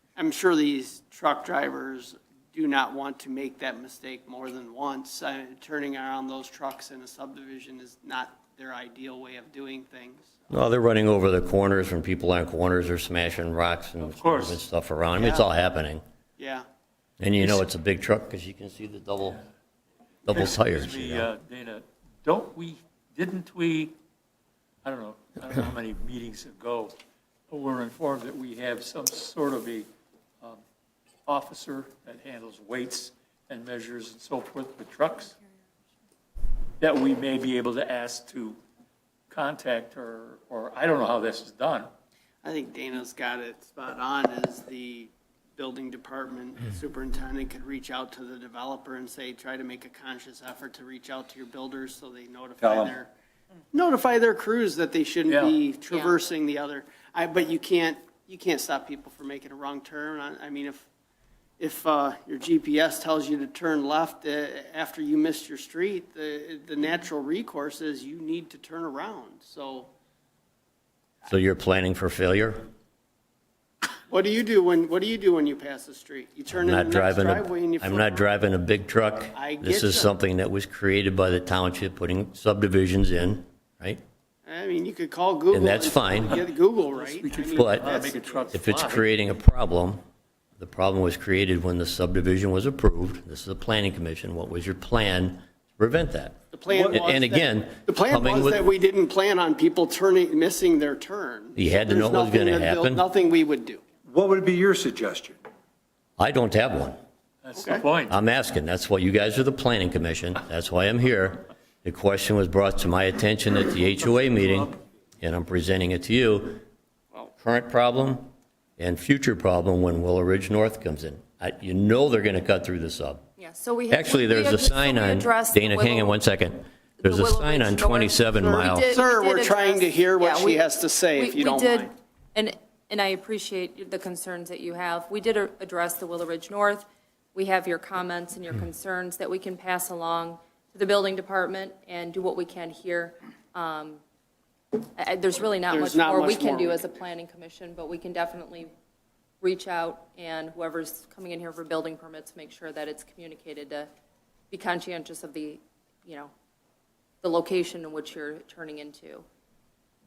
I'm sure these truck drivers do not want to make that mistake more than once. Uh, Turning around those trucks in a subdivision is not their ideal way of doing things. No, they're running over the corners when people on corners are smashing rocks and course. moving stuff around. I mean, It's Yeah. all happening. Yeah. And you know it's a big truck because you can see the double, double tires, Excuse you me, know? uh, Dana, don't we, didn't we, I don't know, I don't know how many meetings ago, but we're informed that we have some sort of a um, officer that handles weights and measures and so forth with trucks, that we may be able to ask to contact or, or I don't know how this is done. I think Dana's got it spot on, is the building department superintendent could reach out to the developer and say, try to make a conscious effort to reach out to your builders so they notify Tell 'em. their, notify their crews that they shouldn't be traversing the other. I, but you can't, you can't stop people from making a wrong turn. I, I mean, if, if, uh, your GPS tells you to turn left, uh, after you missed your street, the, the natural recourse is you need to turn around. So So you're planning for failure? What do you do when, what do you do when you pass the street? You turn I'm in the not next driving, a- driveway and you. I'm flip not around. driving a big truck. I get This is ya. something that was created by the township, putting subdivisions in, right? I mean, you could call Google. that's fine. Get Google, right? We could I mean, But- Uh, that's- Make a truck If it's fly. creating a problem, the problem was created when the subdivision was approved. This is a planning commission. What was your plan to prevent that? The plan was. that- And again. The plan coming was with- that we didn't plan on people turning, missing their turn. You had to There's know what was gonna nothing that they'll- happen. Nothing we would do. What would be your suggestion? I don't have one. That's the point. I'm asking, that's why you guys are the planning commission, that's why I'm here. The question was brought to my attention at the HOA meeting, and I'm presenting it to you. Current problem and future problem when Willow Ridge North comes in. I- You know they're going to cut through the sub. yeah, so we. have- Actually, we there's had- a so sign we on, addressed the Dana, hang on Willow- one second. There's the a Willow sign Ridge on North. 27 Sir, we Mile. did- Sir, we did we're trying to hear what address- she yeah, has to say, we- if you we don't did- mind. And, and I appreciate the concerns that you have. We did a- address the Willow Ridge North. We have your comments and your concerns that we can pass along to the building department and do what we can here. Um, I- I- There's really not There's much not more we much more can do we as a can do. planning commission, but we can definitely reach out and whoever's coming in here for building permits, make sure that it's communicated to be conscientious of the, you know, the location in which you're turning into.